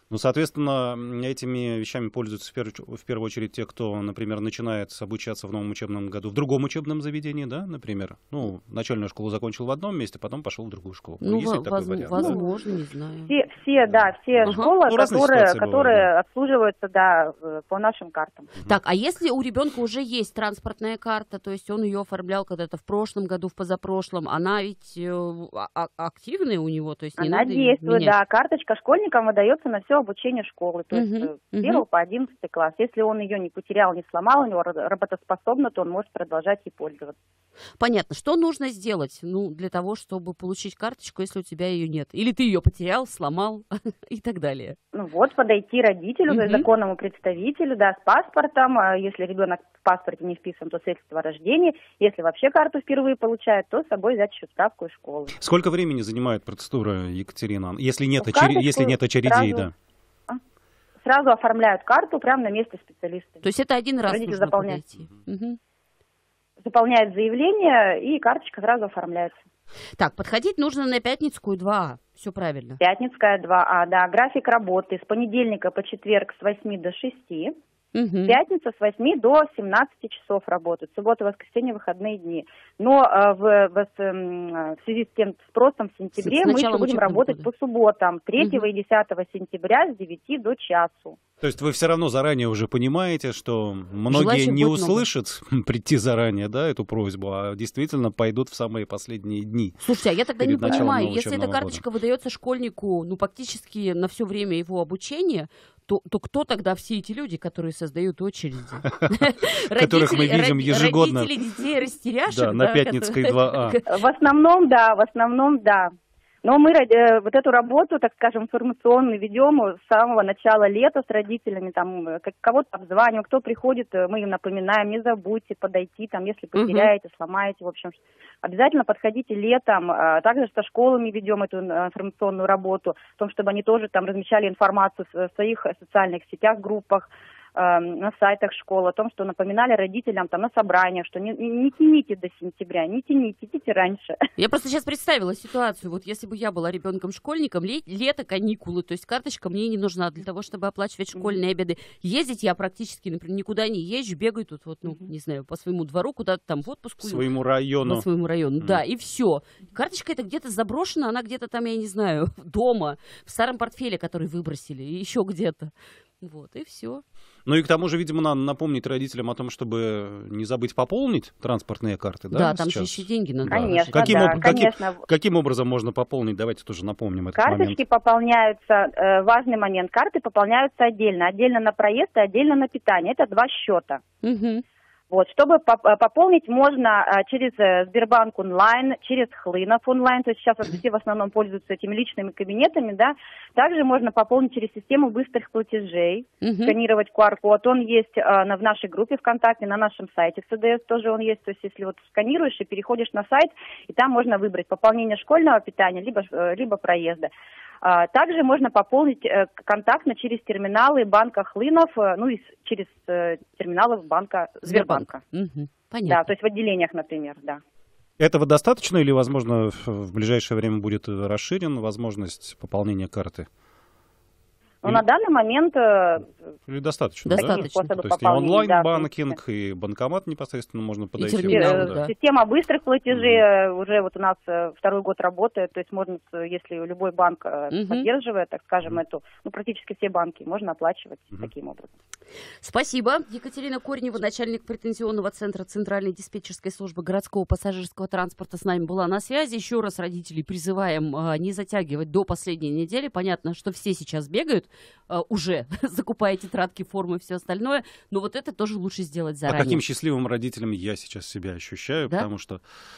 Ну, соответственно, этими вещами пользуются в первую, в первую очередь те, кто, например, начинает обучаться в новом учебном году в другом учебном заведении, да, например. Ну, начальную школу закончил в одном месте, потом пошел в другую школу. Ну, Есть воз, вариант, возможно, да? не знаю. Все, все да, все ага. школы, ну, которые, которые бывают, да. обслуживаются, да, по нашим картам. Угу. Так, а если у ребенка уже есть транспортная карта, то есть он ее оформлял когда-то в прошлом году, в позапрошлом, она ведь э, а, а, активная у него, то есть не она надо действует, да, карточка школьникам выдается на все обучение школы, то есть uh-huh, с 1 uh-huh. по 11 класс. Если он ее не потерял, не сломал, у него работоспособна, то он может продолжать ей пользоваться. Понятно. Что нужно сделать ну, для того, чтобы получить карточку, если у тебя ее нет? Или ты ее потерял, сломал и так далее? Ну вот, подойти родителю, uh-huh. законному представителю, да, с паспортом. А если ребенок в паспорте не вписан, то свидетельство о рождении. Если вообще карту впервые получает, то с собой взять еще справку из школы. Сколько времени занимает процедура, Екатерина? Если нет, ну, очер... если нет очередей, сразу... да сразу оформляют карту прямо на месте специалиста. То есть это один раз Родитель нужно заполняет. подойти? Угу. Заполняет заявление, и карточка сразу оформляется. Так, подходить нужно на Пятницкую 2А. Все правильно. Пятницкая 2А, да. График работы с понедельника по четверг с 8 до 6. Угу. Пятница с 8 до 17 часов работают. Суббота, воскресенье, выходные дни. Но э, в, в, в связи с тем спросом в сентябре с мы еще будем работать года. по субботам. 3 угу. и 10 сентября с 9 до часу. То есть вы все равно заранее уже понимаете, что многие Желающих не услышат много. прийти заранее, да, эту просьбу, а действительно пойдут в самые последние дни. Слушайте, а я тогда не понимаю, если эта карточка года. выдается школьнику, ну, практически на все время его обучения, то, то кто тогда все эти люди, которые создают очереди? Которых мы видим ежегодно. Родители детей растеряшек. Да, на Пятницкой 2А. В основном, да, в основном, да. Но мы э, вот эту работу, так скажем, информационную ведем с самого начала лета с родителями, там, э, кого-то обзваниваем, кто приходит, э, мы им напоминаем, не забудьте подойти, там, если потеряете, сломаете, в общем, обязательно подходите летом, также со школами ведем эту информационную работу, в том, чтобы они тоже там размещали информацию в своих социальных сетях, группах, на сайтах школ о том, что напоминали родителям там на собраниях, что не, не тяните до сентября, не тяните, идите раньше. Я просто сейчас представила ситуацию, вот если бы я была ребенком-школьником, лето, каникулы, то есть карточка мне не нужна для того, чтобы оплачивать школьные обеды. Ездить я практически, например, никуда не езжу, бегаю тут вот, ну, не знаю, по своему двору, куда-то там в отпуск. По своему району. По своему району, mm. да, и все. Карточка это где-то заброшена, она где-то там, я не знаю, дома, в старом портфеле, который выбросили, и еще где-то. Вот, и все. Ну и к тому же, видимо, надо напомнить родителям о том, чтобы не забыть пополнить транспортные карты, да? Да, там сейчас? еще деньги надо. Конечно, каким, да, об, конечно. Каким, каким образом можно пополнить? Давайте тоже напомним этот Карточки момент. пополняются, э, важный момент, карты пополняются отдельно. Отдельно на проезд и отдельно на питание. Это два счета. Угу. Вот, чтобы э, пополнить можно э, через э, Сбербанк онлайн, через Хлынов онлайн, то есть сейчас все в основном пользуются этими личными кабинетами, да. Также можно пополнить через систему быстрых платежей, uh-huh. сканировать QR-код. Он есть в нашей группе ВКонтакте, на нашем сайте в ЦДС тоже он есть. То есть если вот сканируешь и переходишь на сайт, и там можно выбрать пополнение школьного питания, либо, либо проезда. А, также можно пополнить э, контактно через терминалы банка Хлынов, э, ну и через э, терминалы банка Сбербанка. Угу. Понятно. Да, то есть в отделениях, например, да. Этого достаточно или, возможно, в ближайшее время будет расширена возможность пополнения карты? Но ну, на данный момент... Э, Или достаточно, достаточно. да? То есть и онлайн-банкинг, да, и банкомат непосредственно можно подойти. И терминал, да. Система быстрых платежей mm уже вот у нас э, второй год работает, то есть можно, если любой банк mm поддерживает, так скажем, эту, ну, практически все банки, можно оплачивать mm таким образом. Спасибо. Екатерина Корнева, начальник претензионного центра Центральной диспетчерской службы городского пассажирского транспорта с нами была на связи. Еще раз родителей призываем а, не затягивать до последней недели. Понятно, что все сейчас бегают, уже закупая тетрадки, формы и все остальное, но вот это тоже лучше сделать заранее. А каким счастливым родителем я сейчас себя ощущаю, да? потому что